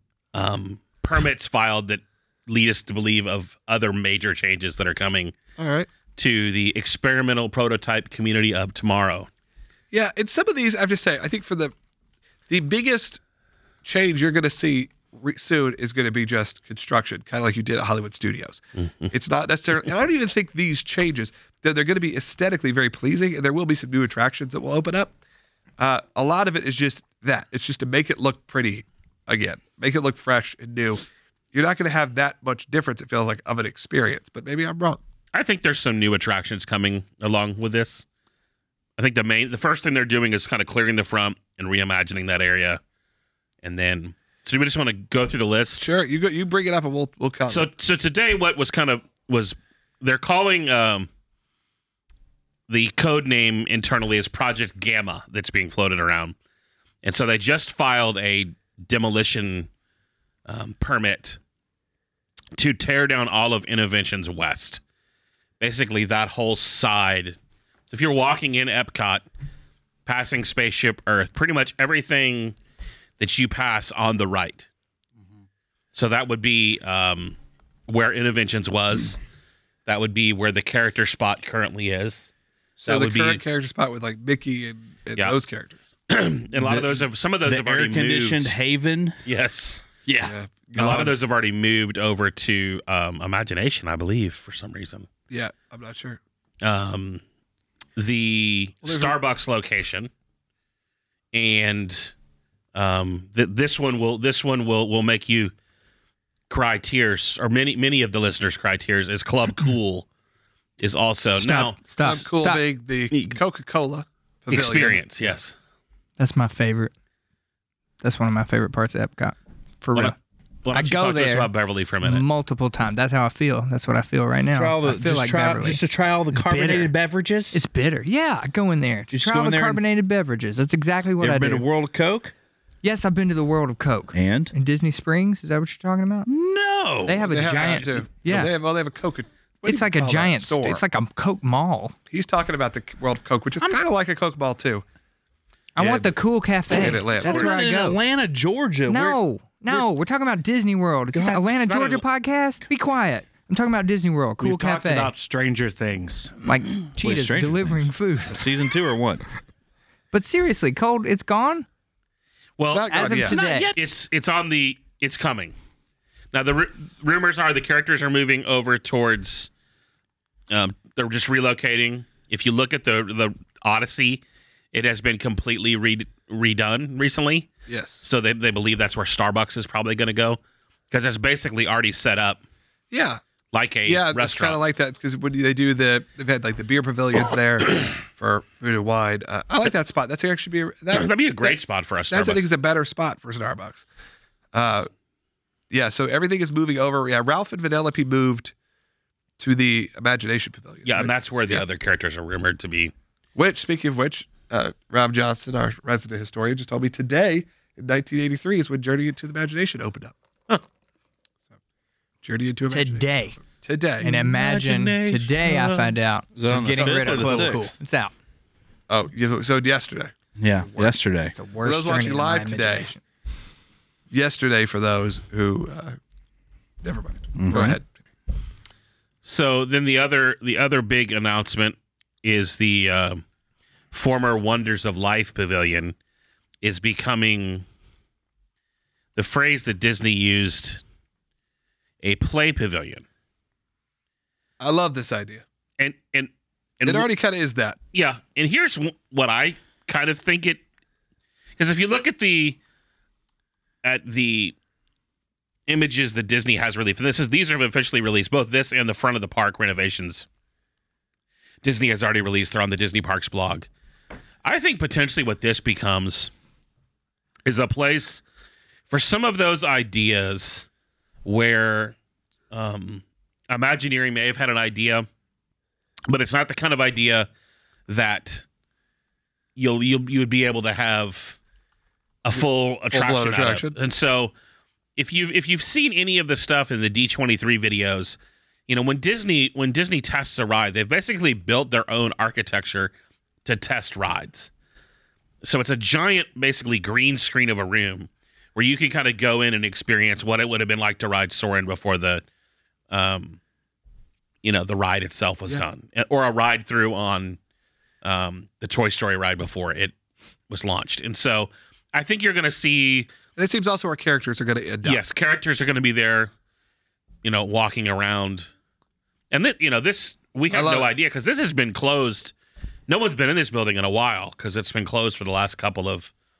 um, permits filed that lead us to believe of other major changes that are coming All right. to the experimental prototype community of tomorrow. Yeah, and some of these I have to say, I think for the the biggest change you're going to see re- soon is going to be just construction, kind of like you did at Hollywood Studios. It's not necessarily, and I don't even think these changes that they're going to be aesthetically very pleasing, and there will be some new attractions that will open up. Uh, a lot of it is just that. It's just to make it look pretty again, make it look fresh and new. You're not going to have that much difference. It feels like of an experience, but maybe I'm wrong. I think there's some new attractions coming along with this. I think the main, the first thing they're doing is kind of clearing the front and reimagining that area, and then so we just want to go through the list. Sure, you go, you bring it up, and we'll we'll come. So so today, what was kind of was they're calling um, the code name internally is Project Gamma that's being floated around, and so they just filed a demolition um, permit to tear down all of Innovations West. Basically, that whole side. If you're walking in Epcot, passing Spaceship Earth, pretty much everything that you pass on the right. So that would be um, where Innovations was. That would be where the character spot currently is. So That the would be- current character spot with like Mickey and, and Yeah. those characters. And a lot of those have some of those have the air already conditioned moved. haven. Yes. Yeah. Um, A lot of those have already moved over to um, Imagination, I believe, for some reason. Yeah, I'm not sure. Um, the Well, there's a- Starbucks location, and um, th- this one will this one will will make you cry tears, or many many of the listeners cry tears. Is Club Cool is also now Stop. I'm cool Stop. being the Coca-Cola pavilion. experience? Yes. That's my favorite. That's one of my favorite parts of Epcot. For Well, real. Well, I actually, go talk to us there. about Beverly for a minute. Multiple times. That's how I feel. That's what I feel right now. Try all the, I feel just like try, Beverly. Just to try all the It's carbonated bitter. beverages. it's bitter. Yeah, I go in there. Just try go all in the there and- carbonated beverages. That's exactly you what ever I been do. to World of Coke? yes, I've been to the world of Coke. And In Disney Springs, is that what you're talking about? no, They have a They have giant. that too. Yeah. they have, well, they have a Coca. what do it's you like a call that giant. st- store. It's like a Coke mall. he's talking about the world of Coke, which is kind of like a Coke ball too. I want the cool cafe. in Atlanta. That's We're where We're I in go. Atlanta, Georgia. We're- no, no, we're, talking about Disney World. It's God, Atlanta, it's not Georgia a- podcast. Be quiet. I'm talking about Disney World. Cool We've talked cafe. about Stranger Things. like cheetahs Stranger delivering food. season two or one? But seriously, cold. It's gone. Well, uh, not As gone of yet. today, It's it's on the it's coming. Now the ru- rumors are the characters are moving over towards. Um, they're just relocating. If you look at the the Odyssey, it has been completely re- redone recently. Yes. So they they believe that's where Starbucks is probably going to go because it's basically already set up Yeah. like a Yeah, that's kind restaurant. of like that because when they do the, they've had like the beer pavilions there for food and wine. Uh, I like that spot. That's actually be that, That'd be a great spot for us. That's I think Starbucks. is a better spot for Starbucks. Uh, yeah, so everything is moving over. Yeah, Ralph and Vanellope moved to the Imagination Pavilion. Yeah, and Right? that's where the other characters are rumored to be. Which, speaking of which, uh, Rob Johnston, our resident historian, just told me today in 1983 is when Journey into the Imagination opened up. Huh. So, Journey into Imagination. today. Today. And imagine today I find out it we're on the getting fifth rid or of the Club Cool. sixth? It's out. oh, yeah, so yesterday. Yeah, yesterday. It's a For worse those journey watching than live my today, imagination. yesterday for those who, uh, never mind. Mm-hmm. Go ahead. So then the other the other big announcement is the uh, former Wonders of Life Pavilion is becoming the phrase that Disney used a play pavilion. I love this idea. And and and it already kind of is that. yeah, and here's wh- what I kind of think it because if you look at the at the images that Disney has released, and this is these are officially released, both this and the front of the park renovations Disney has already released. They're on the Disney Parks blog. I think potentially what this becomes is a place for some of those ideas where um, Imagineering may have had an idea, but it's not the kind of idea that you'll you'll you would be able to have a full attraction, out of. attraction. And so, if you if you've seen any of the stuff in the D twenty three videos, you know when Disney when Disney tests a ride, they've basically built their own architecture to test rides. So it's a giant, basically green screen of a room where you can kind of go in and experience what it would have been like to ride Soren before the, um, you know, the ride itself was done, or a ride through on, um, the Toy Story ride before it was launched. And so, I think you're going to see And it seems also our characters are going to adapt. Yes, characters are going to be there, you know, walking around. And this, you know, this we have love no it. idea because this has been closed. No one's been in this building in a while because it's been closed for the last couple of